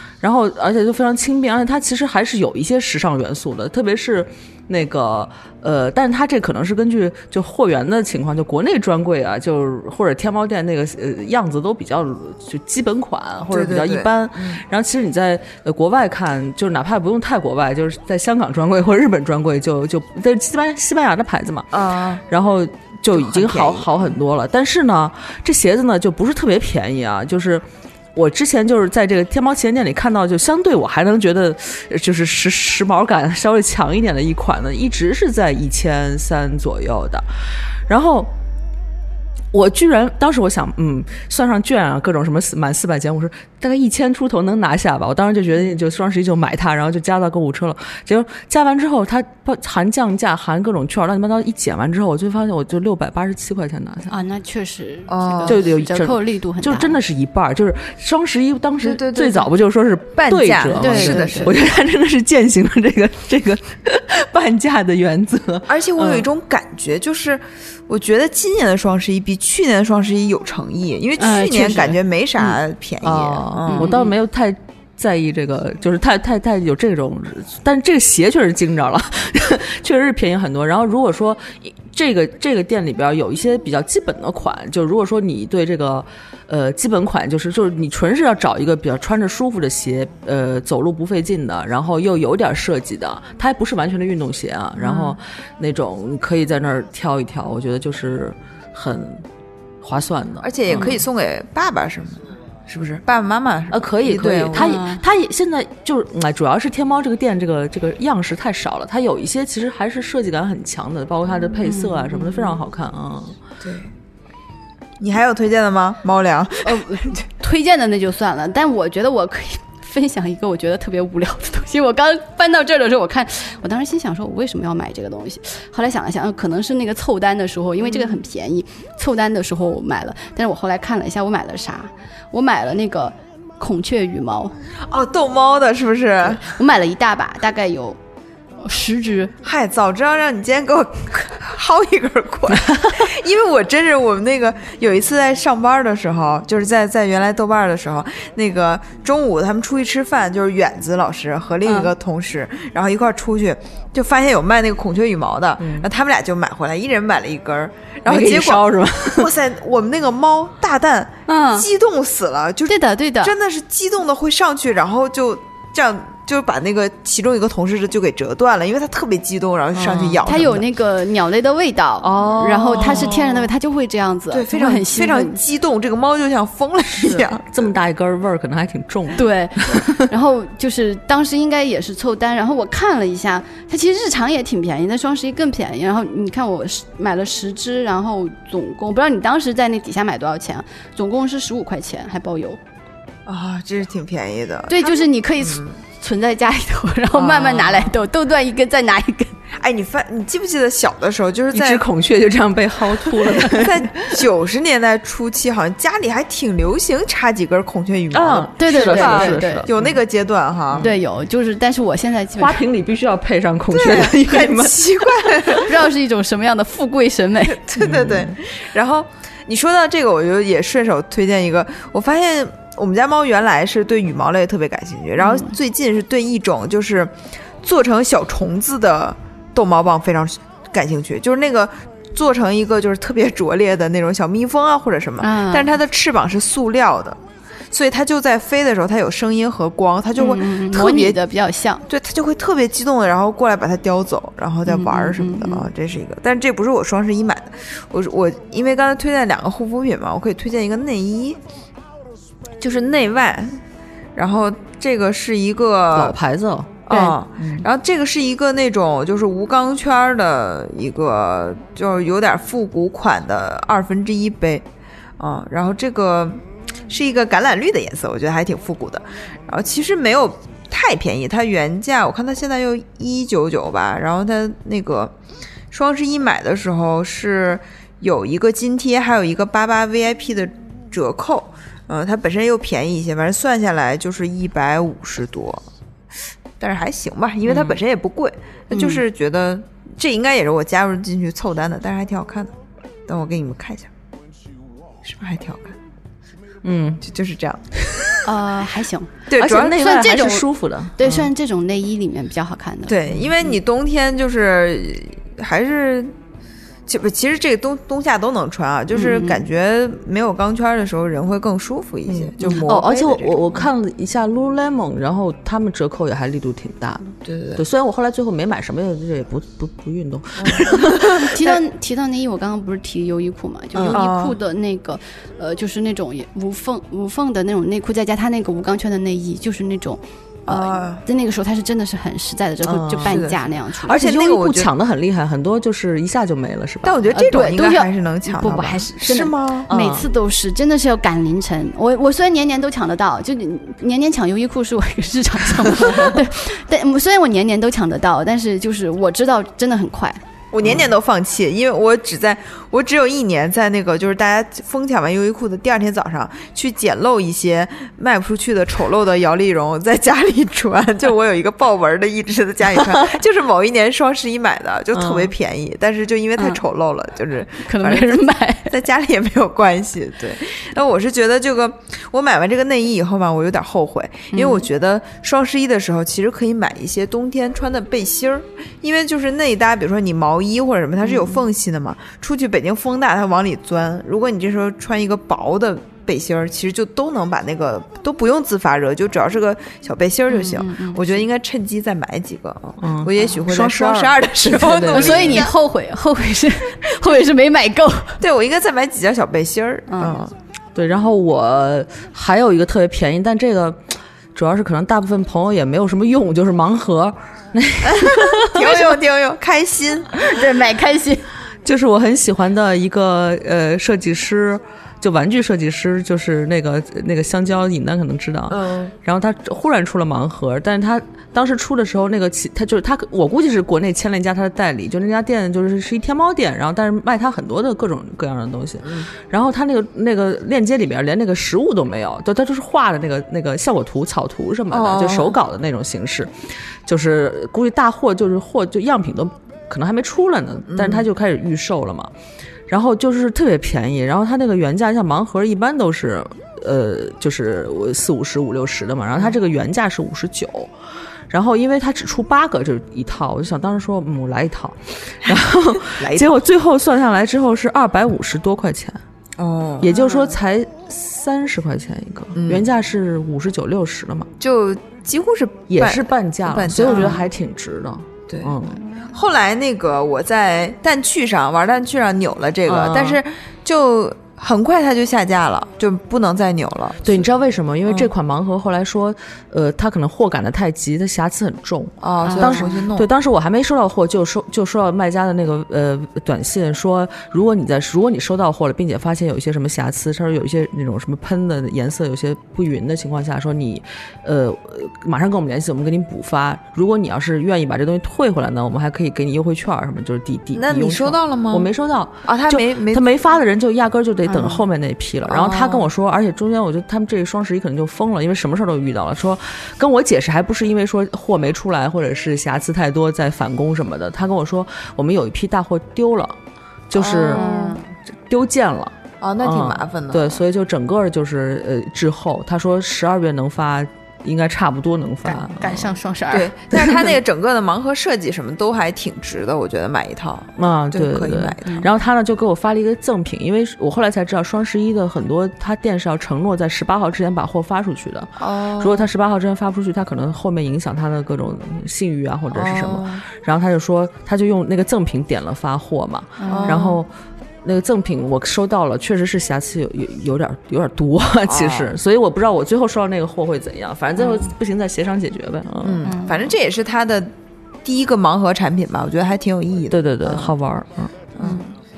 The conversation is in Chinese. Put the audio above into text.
然后而且就非常轻便，而且它其实还是有一些时尚元素的，特别是那个呃，但是它这可能是根据就货源的情况，就国内专柜啊，就是或者天猫店那个呃样子都比较呃就基本款或者比较对对一对般。嗯然后其实你在呃国外看，就是哪怕不用太国外，就是在香港专柜或者日本专柜就就在西班西班牙的牌子嘛，啊、然后就已经好就很便宜好很多了。但是呢，这鞋子呢就不是特别便宜啊，就是。我之前就是在这个天猫旗舰店里看到，就相对我还能觉得，呃就是时时髦感稍微强一点的一款呢，一直是在一千三左右的。然后我居然当时我想，嗯，算上券啊，各种什么四满四百减五十，大概一千出头能拿下吧。我当时就决定就双十一就买它，然后就加到购物车了。结果加完之后，它包含降价、含各种券儿，乱七八糟一减完之后，我就发现我就六百八十七块钱拿下。 啊，那确实哦这个就有一折整扣力度很大，就真的是一半儿，就是双十一当时对对对最早不就是说是半对价折吗对是的对是的我觉得它真的 是践行了这个这个半价的原则。而且我有一种感觉，就是我觉得今年的双十一比去年的双十一有诚意，因为呃去确年实感觉没啥便宜。哦，嗯我倒没有太在意这个，就是太太太有这种，但是这个鞋确实惊着了， 确实是便宜很多。然后如果说这个这个店里边有一些比较基本的款，就如果说你对这个呃基本款，就是就是你纯是要找一个比较穿着舒服的鞋，呃走路不费劲的，然后又有点设计的，它还不是完全的运动鞋啊，然嗯后那种可以在那儿挑一挑，我觉得就是很划算的，嗯而且也可以送给爸爸什么的，是不是？爸爸妈妈啊，可以可以，它他也嗯它也现在就是，哎，主要是天猫这个店这个这个样式太少了，它有一些其实还是设计感很强的，包括它的配色啊什么的，非常好看啊。你还有推荐的吗？猫粮呃，推荐的那就算了，但我觉得我可以分享一个我觉得特别无聊的东西。我刚翻到这儿的时候，我看，我当时心想说，我为什么要买这个东西？后来想了想，呃可能是那个凑单的时候，因为这个很便宜，凑单的时候我买了。但是我后来看了一下，我买了啥？我买了那个孔雀羽毛，哦，逗猫的是不是？我买了一大把，大概有十只。嗨，早知道让你今天给我 薅一根 过来，因为我真是我们那个有一次在上班的时候，就是在在原来豆瓣儿的时候，那个中午他们出去吃饭，就是远子老师和另嗯一个同事，然后一块儿出去，就发现有卖那个孔雀羽毛的，然后他们俩就买回来，一人买了一根儿，然后嗯没给结你果烧是吧？ 哇塞，我们那个猫大蛋，嗯激动死了，就是对的，对的，真的是激动的会上去，然后就这样，就是把那个其中一个同事就给折断了，因为他特别激动，然后上去咬什么的、嗯它有那个鸟类的味道，哦然后它是天然的味，它就会这样子，对就非会常很非兴常奋激动，这个猫就像疯了一样。这么大一根儿味儿，可能还挺重的。对， 然后就是当时应该也是凑单，然后我看了一下，它其实日常也挺便宜，但双十一更便宜。然后你看我是买了十只，然后总共我不知道你当时在那底下买多少钱啊，总共是十五块钱，还包邮。啊，这是挺便宜的。嗯哦对，就是你可以存存在家里头，然后慢慢拿来斗，斗断一根再拿一根。哎，你发你记不记得小的时候，就是一只在孔雀就这样被薅秃了的。 在九十年代初期，好像家里还挺流行插几根孔雀羽毛的，对嗯对是的对是的对是的对是的有那个阶段哈。对，有就是，但是我现在基本花上瓶里必须要配上孔雀的羽哎很毛。奇怪，不知道是一种什么样的富贵审美。 对对对。然后你说到这个，我就也顺手推荐一个。我发现我们家猫原来是对羽毛类特别感兴趣，然后最近是对一种就是做成小虫子的逗猫棒非常感兴趣，就是那个。做成一个就是特别拙劣的那种小蜜蜂啊，或者什么，嗯但是它的翅膀是塑料的，所以它就在飞的时候，它有声音和光，它就会嗯嗯嗯模特别拟的比较像，对他就会特别激动的，然后过来把它叼走，然后再玩儿什么的嗯嗯嗯啊、这是一个。但这不是我双十一买的，我我因为刚才推荐两个护肤品嘛，我可以推荐一个内衣，就是内外，然后这个是一老个牌子哦，啊、然后这个是一个那种就是无钢圈儿的一个，就是有点复古款的二分之一杯啊、然后这个是一个橄榄绿的颜色，我觉得还挺复古的。然后其实没有太便宜，它原价我看它现在又一九九吧，然后它那个双十一买的时候是有一个津贴，还有一个八八 VIP 的折扣。嗯，它本身又便宜一些，反正算下来就是一百五十多，但是还行吧，因为它本身也不贵，那就是觉得这应该也是我加入进去凑单的，但是还挺好看的。等我给你们看一下，是不是还挺好看？嗯，就就是这样。呃，还行。对，而主且要内算外这还是种舒服的。对，算这种内衣里面比较好看的。嗯对，因为你冬天就是还是，其不其实这个冬冬夏都能穿啊，就是感觉没有钢圈的时候人会更舒服一些，嗯就磨哦，而且我黑的这我种我看了一下 Lululemon，然后他们折扣也还力度挺大的。对对嗯对，对，虽然我后来最后没买什么，这也不不不运动。提到提到内衣，我刚刚不是提优衣库嘛？就嗯优衣库的那个，呃，就是那种也无缝无缝的那种内裤，再加它那个无钢圈的内衣，就是那种，呃啊，在那个时候它是真的是很实在的折嗯扣，就是半的价那样出来。而且那优个衣我库觉得抢的很厉害，很多就是一下就没了，是吧？但我觉得呃这种对应都该要还是能抢到不吧，不还是真的是吗？嗯每次都是，真的是要赶凌晨。我我虽然年年都抢得到，就年年抢优衣库是我一个日常项目， 对，但虽然我年年都抢得到，但是就是我知道真的很快，我年年都放弃，因为我只在我只有一年在那个就是大家疯抢完优衣库的第二天早上去捡漏一些卖不出去的丑陋的摇粒绒，在家里穿。就我有一个豹纹的，一直在家里穿，就是某一年双十一买的，就特别便宜，但是就因为太丑陋了，就是可能没人买。在家里也没有关系。对，那我是觉得这个，我买完这个内衣以后吧，我有点后悔，因为我觉得双十一的时候其实可以买一些冬天穿的背心儿，因为就是内搭，比如说你毛衣或者什么，它是有缝隙的嘛，出去北京风大，它往里钻。如果你这时候穿一个薄的。背心儿其实就都能把那个都不用自发热，就只要是个小背心儿就行。我觉得应该趁机再买几个啊！嗯我也许会在双十双二十二的时候对对对努力所以你后悔，后悔是 后悔是没买够。对我应该再买几件小背心儿。嗯嗯，对，然后我还有一个特别便宜，但这个主要是可能大部分朋友也没有什么用，就是盲盒。 挺有用，挺有用，开心。对，买开心。就是我很喜欢的一个呃设计师，就玩具设计师，就是那个那个香蕉尹丹可能知道，啊嗯，然后他忽然出了盲盒，但是他当时出的时候，那个其他就是他，我估计是国内签了一家他的代理，就那家店就是是一天猫店，然后但是卖他很多的各种各样的东西，嗯然后他那个那个链接里边连那个实物都没有，就他就是画的那个那个效果图、草图什么的，哦就手稿的那种形式，就是估计大货就是货就样品都可能还没出来呢，但是他就开始预售了嘛。然后就是特别便宜，然后它那个原价像盲盒一般都是，呃，就是我四五十五六十的嘛，然后它这个原价是五十九，然后因为它只出八个这一套，我就想当时说，嗯，我来一套，然后 来一套结果最后算下来之后是二百五十多块钱，哦，也就是说才三十块钱一个，嗯原价是五十九六十的嘛，就几乎是也半是半价了半价所以我觉得还挺值的，对。嗯，后来那个我在蛋趣上玩蛋趣上扭了这个，嗯但是就很快它就下架了，就不能再扭了。对，你知道为什么？因为嗯这款盲盒后来说，呃，它可能货赶得太急，它瑕疵很重。哦，所以啊当我时回去弄。对，当时我还没收到货，就收就收到卖家的那个呃短信说，如果你在如果你收到货了，并且发现有一些什么瑕疵，甚至有一些那种什么喷的颜色有些不匀的情况下，说你呃呃马上跟我们联系，我们给你补发。如果你要是愿意把这东西退回来呢，我们还可以给你优惠券儿什么，就是抵抵。那抵你用收券到了吗我没收到。啊，他就没没嗯哦他没发的人就压根儿就得等后面那批了。然后他跟我说，而且中间我觉得他们这双十一可能就疯了，因为什么事儿都遇到了。说跟我解释还不是因为说货没出来或者是瑕疵太多在返工什么的，他跟我说我们有一批大货丢了，就是嗯丢件了。哦，那挺嗯麻烦的。对，所以就整个就是呃滞后。他说十二月能发，应该差不多能发。赶赶上双十 二，对，但是它那个整个的盲盒设计什么都还挺值的，我觉得买一套啊，就对对可以对买一套。然后他呢就给我发了一个赠品，因为我后来才知道双十一的很多他店是要承诺在十八号之前把货发出去的。哦如果他十八号之前发不出去，他可能后面影响他的各种信誉啊或者是什么。然后他就说，他就用那个赠品点了发货嘛，哦嗯然后。那个赠品我收到了，确实是瑕疵有有有点有点多，其实，所以我不知道我最后收到那个货会怎样，反正最后不行再协商解决呗。嗯，嗯，反正这也是它的第一个盲盒产品吧，我觉得还挺有意义的。对对对，好玩儿。嗯，